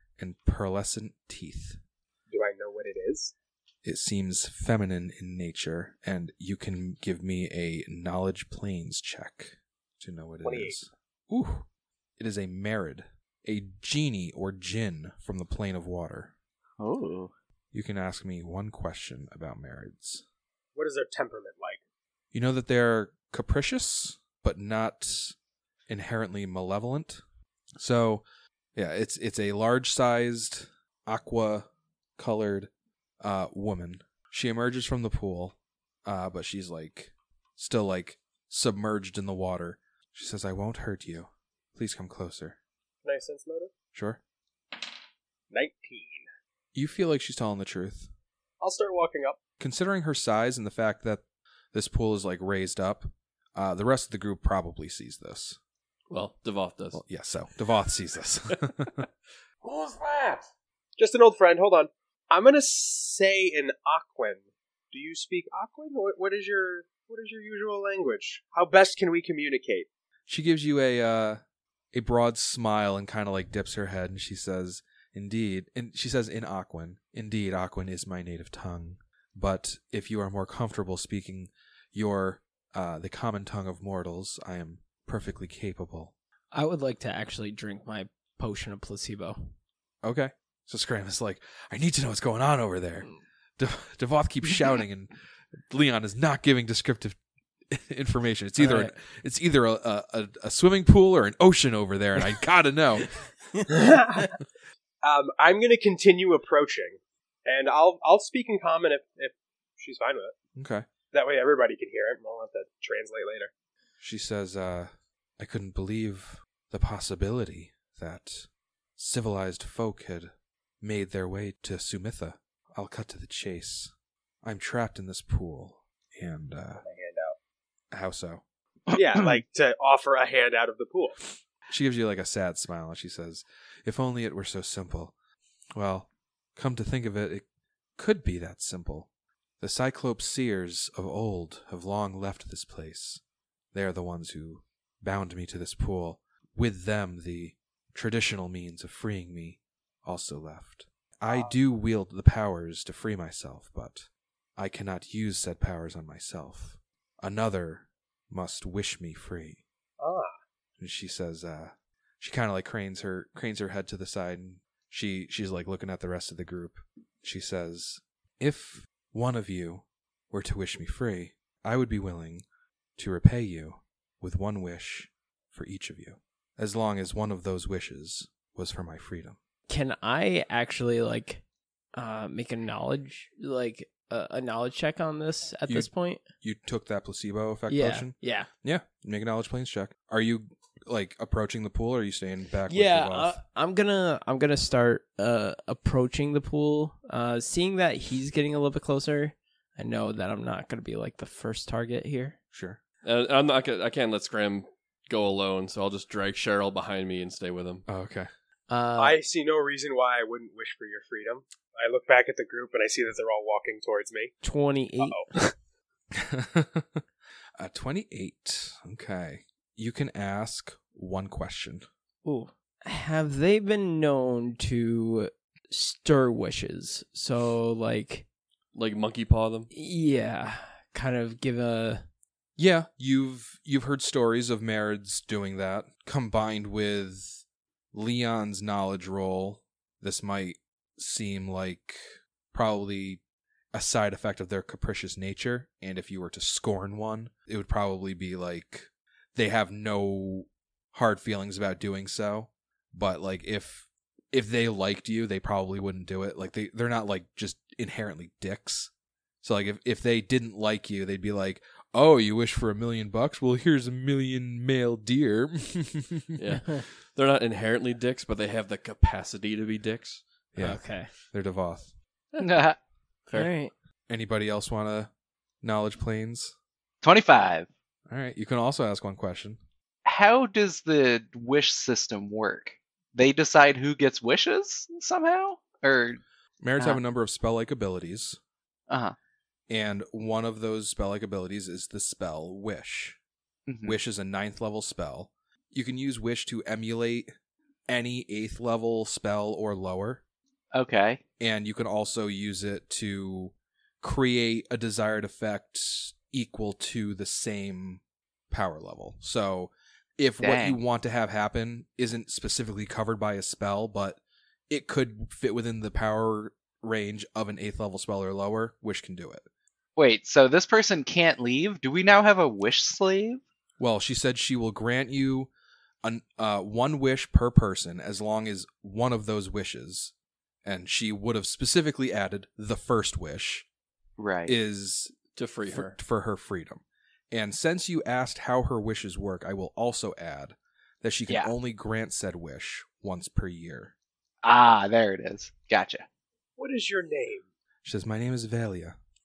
and pearlescent teeth. Do I know what it is? It seems feminine in nature, and you can give me a knowledge planes check to know what it 28. is. Ooh. It is a Merid, a genie or jinn from the plane of water. Oh, You can ask me one question about Merids. What is their temperament like? You know that they're capricious, but not inherently malevolent. So, yeah, it's it's a large-sized aqua-colored uh, woman. She emerges from the pool, uh, but she's like still like submerged in the water. She says, "I won't hurt you. Please come closer." Can I sense motive? Sure. 19. You feel like she's telling the truth. I'll start walking up. considering her size and the fact that this pool is like raised up, uh, the rest of the group probably sees this. Well, Devoth does. Well, yeah, so Devoth sees this. Who's that? Just an old friend. Hold on. I'm gonna say in Aquan. Do you speak Aquan? What, what is your what is your usual language? How best can we communicate? she gives you a uh, a broad smile and kind of like dips her head and she says, "Indeed," and she says in Aquan, "Indeed, Aquan is my native tongue, but if you are more comfortable speaking your uh, the common tongue of mortals, I am perfectly capable." I would like to actually drink my potion of placebo. Okay. So Scram is like, I need to know what's going on over there. De- Devoth keeps shouting, and Leon is not giving descriptive information. It's either an, Alright. it's either a, a, a- a swimming pool or an ocean over there, and I gotta know. um, I'm gonna continue approaching, and I'll I'll speak in common if, if she's fine with it. okay. That way everybody can hear it. and I'll have to translate later. She says, uh, I couldn't believe the possibility that civilized folk had made their way to Sumitha. I'll cut to the chase. I'm trapped in this pool, and uh, My hand out. how so? Yeah, like to offer a hand out of the pool. She gives you like a sad smile and she says, If only it were so simple. Well, come to think of it, it could be that simple. The Cyclope seers of old have long left this place. They are the ones who bound me to this pool. With them, the traditional means of freeing me also left. I do wield the powers to free myself, but I cannot use said powers on myself. Another must wish me free. Ah, And she says, uh, she kind of like cranes her cranes her head to the side, and she she's like looking at the rest of the group. She says, "If one of you were to wish me free, I would be willing to repay you with one wish for each of you, as long as one of those wishes was for my freedom." Can I actually like uh make a knowledge like a, a knowledge check on this at You- this point? You took that placebo effect yeah. potion. Yeah. Yeah, make a knowledge planes check. Are you like approaching the pool? or Are you staying back? yeah with the uh, wealth? i'm gonna i'm gonna start uh approaching the pool uh seeing that he's getting a little bit closer i know that i'm not gonna be like the first target here sure. And I'm not. gonna- I can't let Scram go alone, so I'll just drag Cheryl behind me and stay with him. Oh, okay. uh I see no reason why I wouldn't wish for your freedom. I look back at the group and I see that they're all walking towards me. 28 Uh-oh. uh, Twenty-eight. Okay. You can ask one question. Ooh. have they been known to stir wishes so like Like monkey paw them. yeah kind of give a Yeah, you've you've heard stories of Marids doing that, combined with Leon's knowledge role. This might seem like probably a side effect of their capricious nature, and if you were to scorn one, it would probably be like they have no hard feelings about doing so. But like if if they liked you, they probably wouldn't do it. Like they they're not like just inherently dicks. So like if if they didn't like you, they'd be like, "Oh, you wish for a million bucks? Well, here's a million male deer." Yeah. They're not inherently dicks, but they have the capacity to be dicks. Yeah, okay they're Devoth. all Fair. right Anybody else want to knowledge planes? 25. All right, you can also ask one question. How does the wish system work? They decide who gets wishes somehow? Or, Merits Ah. have a number of spell-like abilities, uh huh. and one of those spell-like abilities is the spell Wish. Hmm. Mm-hmm. Wish is a ninth level spell. You can use Wish to emulate any eighth level spell or lower, Okay. and you can also use it to create a desired effect equal to the same power level. So if what you Dang. want to have happen isn't specifically covered by a spell, but it could fit within the power range of an eighth level spell or lower, Wish can do it. Wait, so this person can't leave? Do we now have a wish slave? Well, she said she will grant you an, uh, one wish per person as long as one of those wishes, and she would have specifically added the first wish, Right. is To free for, her. for her freedom. And since you asked how her wishes work, I will also add that she can Yeah. only grant said wish once per year. ah, there it is. Gotcha. What is your name? She says, My name is Valia.